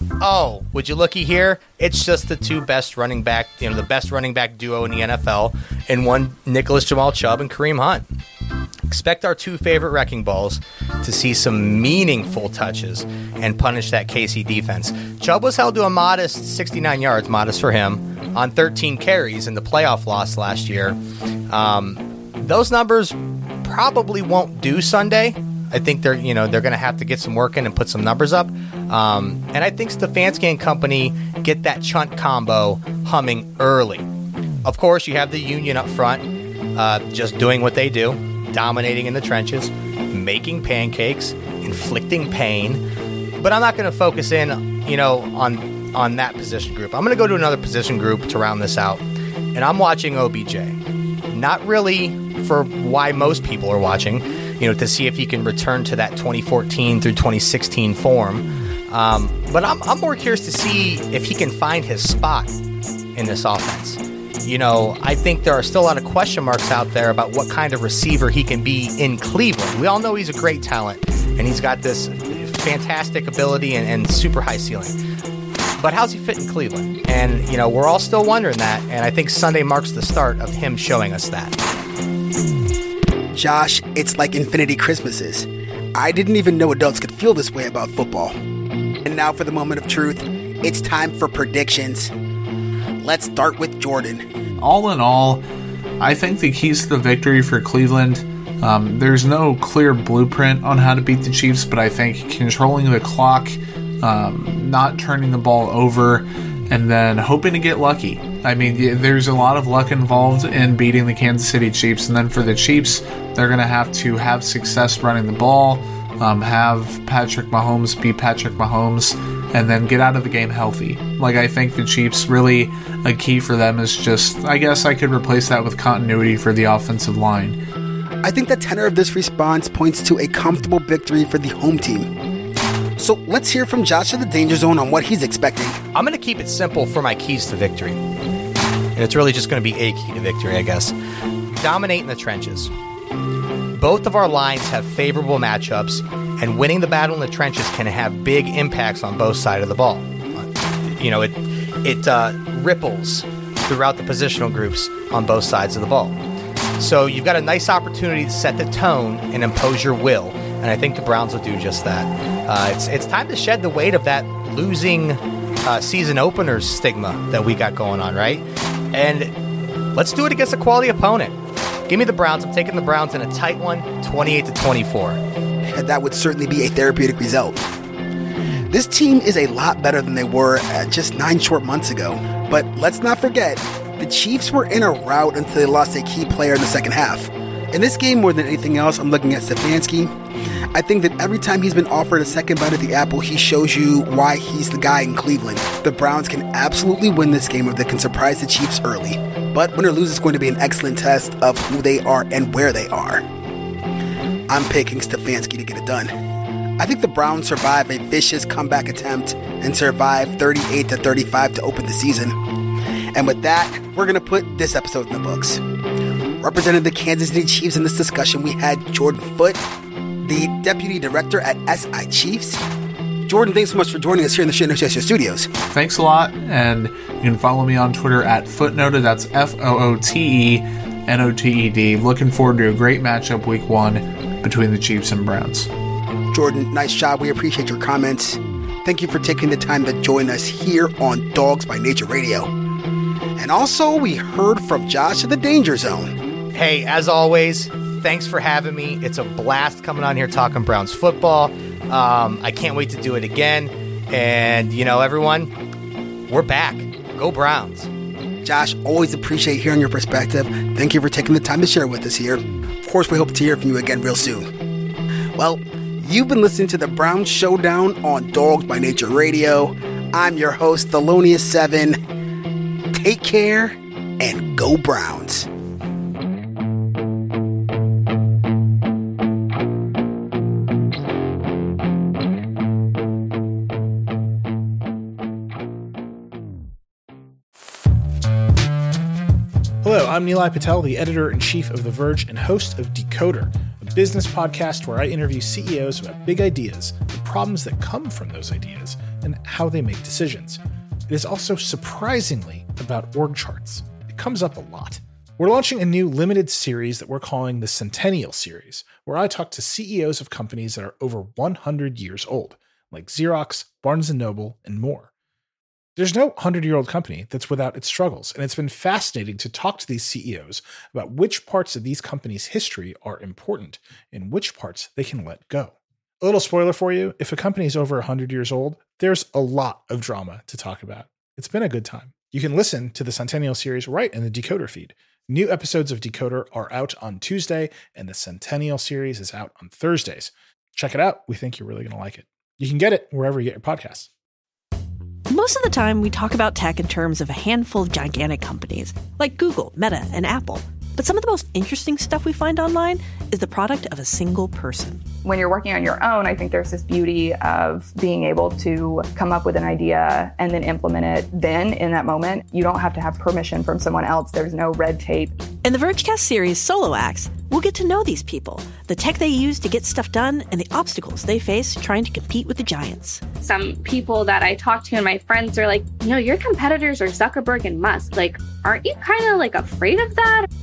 Oh, would you looky here? It's just the two best running back, you know, the best running back duo in the NFL, and one Nicholas Jamal Chubb and Kareem Hunt. Expect our two favorite wrecking balls to see some meaningful touches and punish that KC defense. Chubb was held to a modest 69 yards, modest for him, on 13 carries in the playoff loss last year. Um, those numbers probably won't do Sunday. I think they're you know they're going to have to get some work in and put some numbers up. Um, and I think Stefanski and company get that chunt combo humming early. Of course, you have the Union up front, uh, just doing what they do, dominating in the trenches, making pancakes, inflicting pain. But I'm not going to focus in, you know, on on that position group. I'm going to go to another position group to round this out, and I'm watching OBJ. Not really for why most people are watching, you know, to see if he can return to that 2014 through 2016 form. Um, but I'm, I'm more curious to see if he can find his spot in this offense. You know, I think there are still a lot of question marks out there about what kind of receiver he can be in Cleveland. We all know he's a great talent and he's got this fantastic ability and, and super high ceiling. But how's he fit in Cleveland? And, you know, we're all still wondering that. And I think Sunday marks the start of him showing us that. Josh, it's like Infinity Christmases. I didn't even know adults could feel this way about football. And now for the moment of truth, it's time for predictions. Let's start with Jordan. All in all, I think the keys to the victory for Cleveland. Um, there's no clear blueprint on how to beat the Chiefs, but I think controlling the clock, um, not turning the ball over, and then hoping to get lucky. I mean, there's a lot of luck involved in beating the Kansas City Chiefs, and then for the Chiefs, they're going to have to have success running the ball, um, have Patrick Mahomes be Patrick Mahomes, and then get out of the game healthy. Like, I think the Chiefs really, a key for them is just, I guess I could replace that with continuity for the offensive line. I think the tenor of this response points to a comfortable victory for the home team. So let's hear from Josh of the Danger Zone on what he's expecting. I'm going to keep it simple for my keys to victory. And it's really just going to be a key to victory, I guess. Dominate in the trenches. Both of our lines have favorable matchups, and winning the battle in the trenches can have big impacts on both sides of the ball. You know, it it uh, ripples throughout the positional groups on both sides of the ball. So you've got a nice opportunity to set the tone and impose your will, and I think the Browns will do just that. Uh, it's it's time to shed the weight of that losing uh, season openers stigma that we got going on, right? And let's do it against a quality opponent. Give me the Browns. I'm taking the Browns in a tight one, 28 to 24. That would certainly be a therapeutic result. This team is a lot better than they were just nine short months ago. But let's not forget, the Chiefs were in a rout until they lost a key player in the second half. In this game, more than anything else, I'm looking at Stefanski. I think that every time he's been offered a second bite at the apple, he shows you why he's the guy in Cleveland. The Browns can absolutely win this game if they can surprise the Chiefs early. But win or lose is going to be an excellent test of who they are and where they are. I'm picking Stefanski to get it done. I think the Browns survive a vicious comeback attempt and survive 38 to 35 to open the season. And with that, we're going to put this episode in the books. Representing the Kansas City Chiefs in this discussion, we had Jordan Foote, the Deputy Director at SI Chiefs. Jordan, thanks so much for joining us here in the Shit No Chaser studios. Thanks a lot, and you can follow me on Twitter at footenoted. That's F O O T E N O T E D. Looking forward to a great matchup week one between the Chiefs and Browns. Jordan, nice job. We appreciate your comments. Thank you for taking the time to join us here on Dawgs by Nature Radio. And also, we heard from Josh of the Danger Zone. Hey, as always, thanks for having me. It's a blast coming on here talking Browns football. Um, I can't wait to do it again. And, you know, everyone, we're back. Go Browns. Josh, always appreciate hearing your perspective. Thank you for taking the time to share with us here. Of course, we hope to hear from you again real soon. Well, you've been listening to the Brown Showdown on Dawgs by Nature Radio. I'm your host, Thelonious7. Take care and go Browns. I'm Nilay Patel, the editor in chief of The Verge and host of Decoder, a business podcast where I interview CEOs about big ideas, the problems that come from those ideas, and how they make decisions. It is also surprisingly about org charts. It comes up a lot. We're launching a new limited series that we're calling the Centennial Series, where I talk to CEOs of companies that are over 100 years old, like Xerox, Barnes & Noble, and more. There's no 100 year old company that's without its struggles, and it's been fascinating to talk to these CEOs about which parts of these companies' history are important and which parts they can let go. A little spoiler for you if a company is over 100 years old, there's a lot of drama to talk about. It's been a good time. You can listen to the Centennial series right in the Decoder feed. New episodes of Decoder are out on Tuesday, and the Centennial series is out on Thursdays. Check it out. We think you're really going to like it. You can get it wherever you get your podcasts. Most of the time, we talk about tech in terms of a handful of gigantic companies like Google, Meta, and Apple. But some of the most interesting stuff we find online is the product of a single person. When you're working on your own, I think there's this beauty of being able to come up with an idea and then implement it then in that moment. You don't have to have permission from someone else, there's no red tape. In the Vergecast series Solo Acts, we'll get to know these people, the tech they use to get stuff done, and the obstacles they face trying to compete with the giants. Some people that I talk to and my friends are like, you know, your competitors are Zuckerberg and Musk. Like, aren't you kind of like afraid of that?